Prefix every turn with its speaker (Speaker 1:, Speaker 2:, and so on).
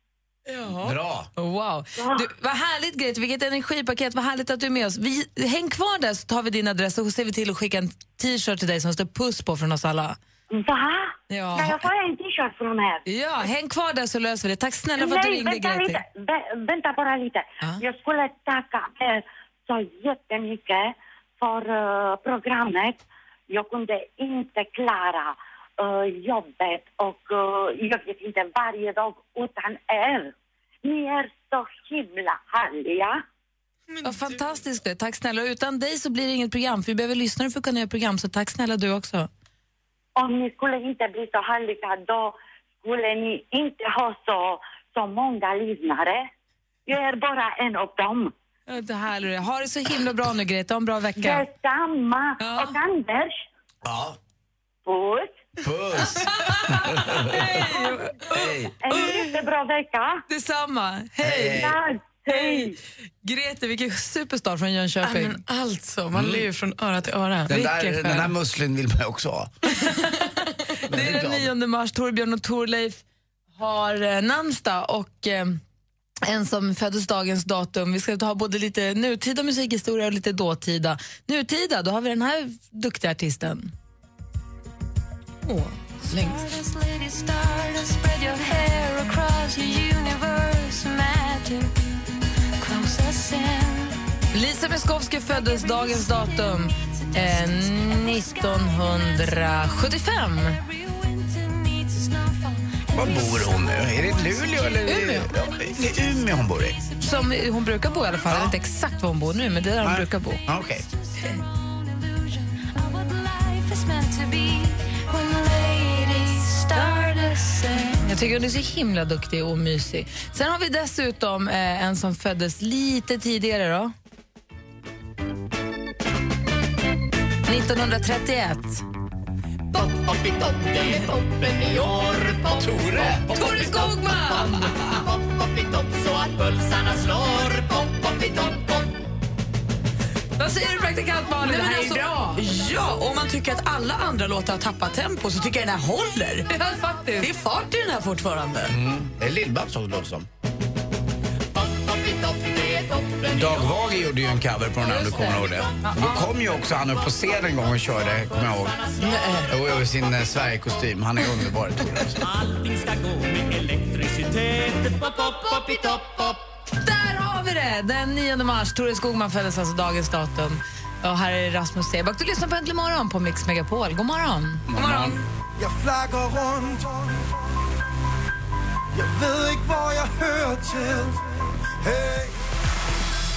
Speaker 1: Bra.
Speaker 2: Wow. Du, vad härligt, Grete. Vilket energipaket. Vad härligt att du är med oss. Vi, häng kvar där så tar vi din adress och ser vi till att skicka en t-shirt till dig som står puss på från oss alla.
Speaker 3: Va?
Speaker 2: Ja.
Speaker 3: Nej, jag får en t-shirt från här.
Speaker 2: Ja, häng kvar där så löser vi det. Tack snälla för att du
Speaker 3: Nej,
Speaker 2: ringde,
Speaker 3: vänta
Speaker 2: Grete.
Speaker 3: lite. Vä- vänta bara lite. Jag skulle tacka er så jättemycket för eh, programmet. Jag kunde inte klara eh, jobbet och eh, jag vet inte varje dag utan er. Ni är så himla härliga.
Speaker 2: Vad fantastiskt. Grete. Tack snälla. Och Utan dig så blir det inget program. För vi behöver lyssnare för att kunna göra program. Så tack snälla du också.
Speaker 3: Om ni skulle inte bli så härliga då skulle ni inte ha så, så många lyssnare. Jag är bara en av dem.
Speaker 2: Ja, Det här är det. Ha det så himla bra nu, Grete. Ha en bra vecka.
Speaker 3: Detsamma. Och Anders,
Speaker 1: Ja.
Speaker 3: puss.
Speaker 1: Puss! Hej!
Speaker 3: En jättebra vecka.
Speaker 2: Detsamma. Hej!
Speaker 3: Tack. Hej.
Speaker 2: Grete, vilken superstar från Jönköping. Mm.
Speaker 4: Men alltså, man ler ju från öra till öra.
Speaker 1: Den där,
Speaker 2: Vilken
Speaker 1: den
Speaker 2: skön.
Speaker 1: där musslin vill man också ha.
Speaker 2: Det är den 9 mars. Torbjörn och Torleif har eh, namnsdag och eh, en som föddes dagens datum. Vi ska ha både lite nutida musikhistoria och lite dåtida. Nutida, då har vi den här duktiga artisten. Åh, längst. Lisa Miskovsky föddes dagens datum eh, 1975.
Speaker 1: Var bor hon nu? Är det Luleå eller?
Speaker 2: Umeå.
Speaker 1: Ja, Det är Umeå hon bor i.
Speaker 2: Som hon brukar bo i alla fall. Jag vet inte exakt var hon bor nu, men det är där hon
Speaker 1: Nej.
Speaker 2: brukar bo.
Speaker 1: Ja, Okej.
Speaker 2: Jag tycker hon är så himla duktig och mysig. Sen har vi dessutom eh, en som föddes lite tidigare då. 1931.
Speaker 5: Upp i toppen med toppen i år på Tore
Speaker 2: Tore Skogman!
Speaker 5: Hopp, hopp i topp så att pulsarna slår Hopp, hopp i topp, hopp
Speaker 2: Vad säger du praktikant Malin?
Speaker 4: Nej,
Speaker 2: Det
Speaker 4: men
Speaker 2: här är
Speaker 4: alltså,
Speaker 2: bra.
Speaker 4: Ja, om man tycker att alla andra låtar har tappat tempo så tycker jag den här håller.
Speaker 2: Ja, faktiskt.
Speaker 4: Det är fart i den här fortfarande.
Speaker 1: Det är Lill-Babs hon låter som.
Speaker 5: Hopp i topp, det är toppen
Speaker 1: Dag Wager gjorde ju en cover på den här, om du kommer ihåg det. Då kom ju också han upp på scen en gång och körde, kommer jag ihåg. Jo, jo, i sin eh, Sverigekostym. Han är underbar, Tore. alltså.
Speaker 5: Allting ska gå med elektricitet Hopp, hopp, hopp i topp, hopp
Speaker 2: Där har vi det! Den 9 mars. Tore Skogman föddes alltså dagens datum. Och här är Rasmus Seback. Du lyssnar på Äntligen morgon på Mix Megapol. God morgon!
Speaker 1: God morgon.
Speaker 6: Jag flaggar runt Jag vet inte vad jag hör till hey.